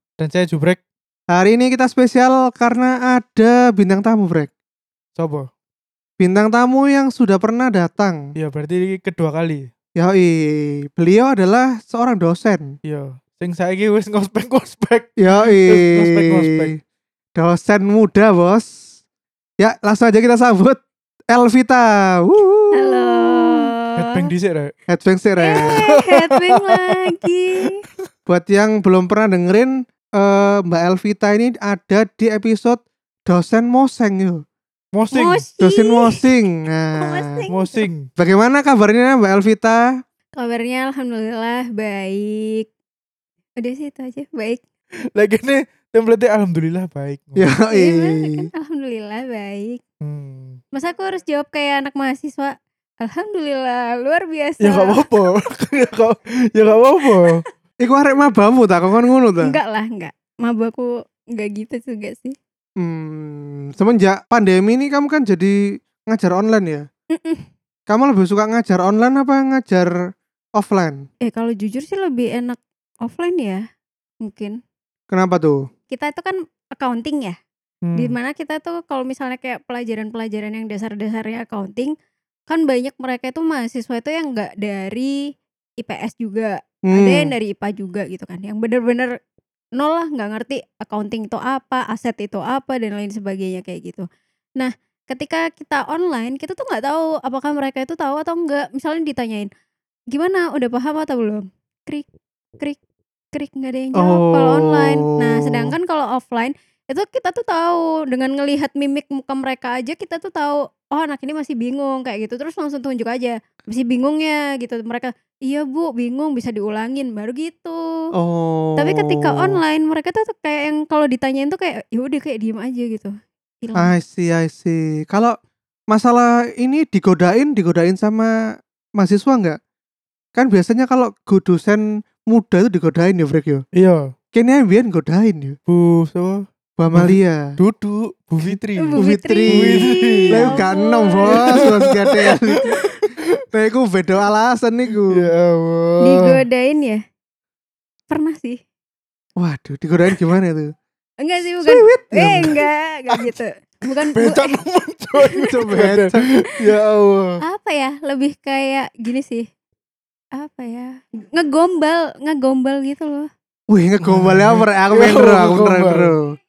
Dan saya jubrek Hari ini kita spesial karena ada bintang tamu, Brek. Sobo Bintang tamu yang sudah pernah datang. Iya berarti kedua kali Yoi, beliau adalah seorang dosen. Iya Sing saya wis ngospek-ngospek Ngospek, ngospek. Yoi. Dosen muda, Bos. Ya, langsung aja kita sambut Elvita. Wuhu. Halo. Oh. Headbang dhisik rek Headbang sih, Ren. Eh, headbang lagi. ya. Buat yang belum pernah dengerin eh, Mbak Elvita ini ada di episode dosen moseng yuk. Mosing Mosi. Dosen Oh, mosing. Nah. Mosing. Mosing Bagaimana kabarnya Mbak Elvita? Kabarnya alhamdulillah baik. Udah sih itu aja baik. Lagi ini template alhamdulillah baik Ya, Iya, Mas, kan alhamdulillah baik. hmm. Masa aku harus jawab kayak anak mahasiswa? Alhamdulillah luar biasa. Ya gak apa-apa Ya gak- Ya gak apa-apa Iku arek mabamu tak kok kan ngono ta? enggak lah, enggak. Mabaku enggak gitu juga sih. Hmm, semenjak pandemi ini kamu kan jadi ngajar online ya? Mm-mm. Kamu lebih suka ngajar online apa ngajar offline? Eh kalau jujur sih lebih enak offline ya. Mungkin. Kenapa tuh? Kita itu kan accounting ya. Hmm. di mana kita tuh kalau misalnya kayak pelajaran-pelajaran yang dasar-dasarnya accounting kan banyak mereka itu mahasiswa itu yang nggak dari IPS juga ada yang Hmm, dari IPA juga gitu kan yang bener-bener nol lah nggak ngerti accounting itu apa aset itu apa dan lain sebagainya kayak gitu nah ketika kita online kita tuh nggak tahu apakah mereka itu tahu atau enggak misalnya ditanyain gimana udah paham atau belum krik krik krik nggak ada yang jawab kalau online nah Oh. sedangkan kalau offline itu kita tuh tahu dengan ngelihat mimik muka mereka aja kita tuh tahu oh anak ini masih bingung kayak gitu terus langsung tunjuk aja masih bingungnya gitu mereka iya bu bingung bisa diulangin baru gitu Oh. tapi ketika online mereka tuh kayak yang kalau ditanyain tuh kayak ya udah kayak diem aja gitu hilang I see, I see. Kalau masalah ini digodain, digodain sama mahasiswa nggak? Kan biasanya kalau gu- dosen muda itu digodain ya, Brek yo. Iya Kayaknya biar godain ya. Bu so, Bu Amalia. Duduk Bu Fitri Eh, Bu Fitri. Fitri. Lah Iya. Ya iku gak enom, Bos, Bos gadean. Lah iku beda alasan niku. Ya Allah digodain ya pernah sih Waduh, digodain gimana itu? enggak sih bukan eh enggak enggak gitu bukan bu- Becak eh, nemen coy Coba Digodain. Ya Allah apa ya lebih kayak gini sih apa ya ngegombal ngegombal gitu loh Wih, ngegombalnya apa? Rek? Aku pengen Yo, ro, aku pengen Iya. ngegombal. ro.